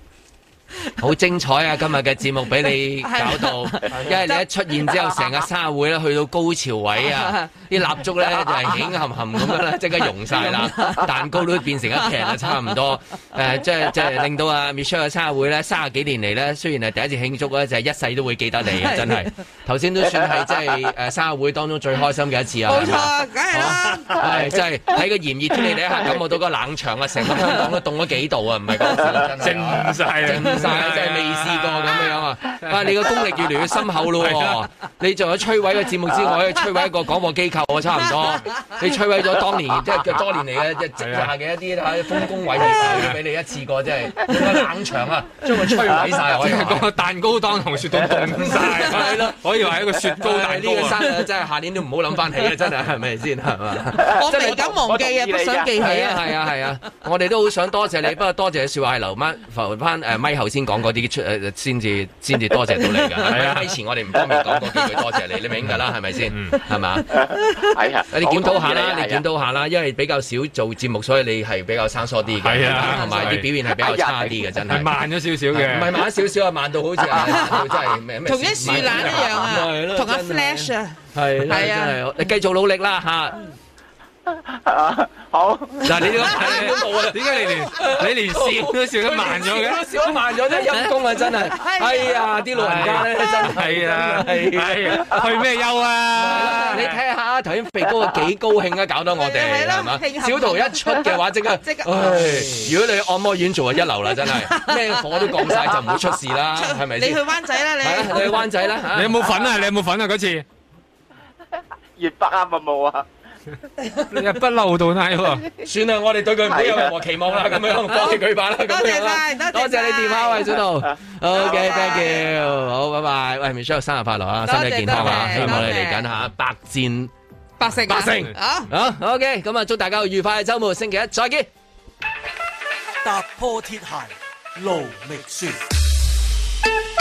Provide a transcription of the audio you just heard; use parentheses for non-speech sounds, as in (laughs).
好精彩啊！今日嘅節目 (laughs) 俾你搞到，因為你一出現之後，成個生日會咧去到高潮位 (laughs) 啊，啲蠟燭咧就係影含含咁樣 (laughs) 咧，即刻溶晒啦，蛋糕都變成一劇啦，差唔 (laughs) 多。誒，即係即係令到啊 Michelle 嘅生日會咧，三十幾年嚟咧，雖然係第一次慶祝咧，就係一世都會記得你啊！真係頭先都算係即係誒生日會當中最開心嘅一 (laughs) 次啊！冇錯，梗係啦。係真係喺個炎熱天氣底下感覺到個冷場啊！成個香港都凍咗幾度啊！唔係講笑，真係靜晒啊靜晒啊！真係未試過咁樣啊！ (laughs) 啊，你個功力越嚟越深厚咯啊喎！你仲有摧毀個節目之 (laughs) 外，摧毀一個廣播機構啊，差唔多。你摧毀咗當年即係多年嚟嘅 (laughs) 即係積啊下嘅一啲嚇豐功偉業，俾你一次過真係用個冷場啊，將佢摧毀晒可以即 (laughs) 話係。個蛋糕當同雪凍凍晒， (laughs) 係咯，可以話係一個雪糕蛋糕呢個啊生！日真係下年都唔好諗翻起啦，真係係咪先係 (laughs) 嘛？我未敢忘記啊，不想記起係啊，啊係啊 (laughs) 係啊！我哋都好想多謝你，不過多謝嘅説話係留翻留翻誒咪後先講嗰啲出誒先至先至多謝到你㗎。係係啊啊，咪前我哋唔方便講嗰幾句多謝你，你明㗎啦，係咪先？嗯係嘛？係啊，你檢討下啦，我你同意係啊檢討下啦，因為比較少做節目，所以你係比較生疏啲嘅，係啊同埋啲表現係比較差啲嘅，真係係慢咗少少嘅，唔係慢少少啊，慢到 (laughs) 好似係真係咩咩同一樹懶一樣係啊，咯同阿真係 Flash à? 啊，係啦，係啊真係你繼續努力啦嚇！好嗱，你 (laughs) 呢個係都冇啊，點解你連 (laughs) 你連笑都笑得慢咗嘅？少咗慢 (laughs) 咗真係陰公啊！真係，哎呀，啲老人家咧真係係啊，係啊，去咩休 (laughs) 啊？你睇下頭先肥哥幾高興啊，搞到我哋係嘛？小桃一出嘅話，即刻，唉！如果你去按摩院做啊，一流啦，真 (laughs) 係咩火都降晒，就唔會出事啦，係咪你去先？灣仔啦係啊你，你去 (laughs) 灣仔啦嚇你有冇份啊？你有冇份啊？嗰 (laughs) 次粵北啱啊冇啊！你係不嬲到拉喎，算啦，我哋對佢唔好有任何期望啦，咁 (laughs) 樣放棄佢吧啦，咁樣啦。多多謝你電話，喂，小桃。OK，thank you，好，拜拜。喂，Michelle 生日快樂啊，身體健康啊，希多謝多謝望你嚟緊嚇百戰百勝百啊勝。啊，好，OK，咁啊，祝大家有愉快嘅週末，星期一再見。踏破鐵鞋路未雪。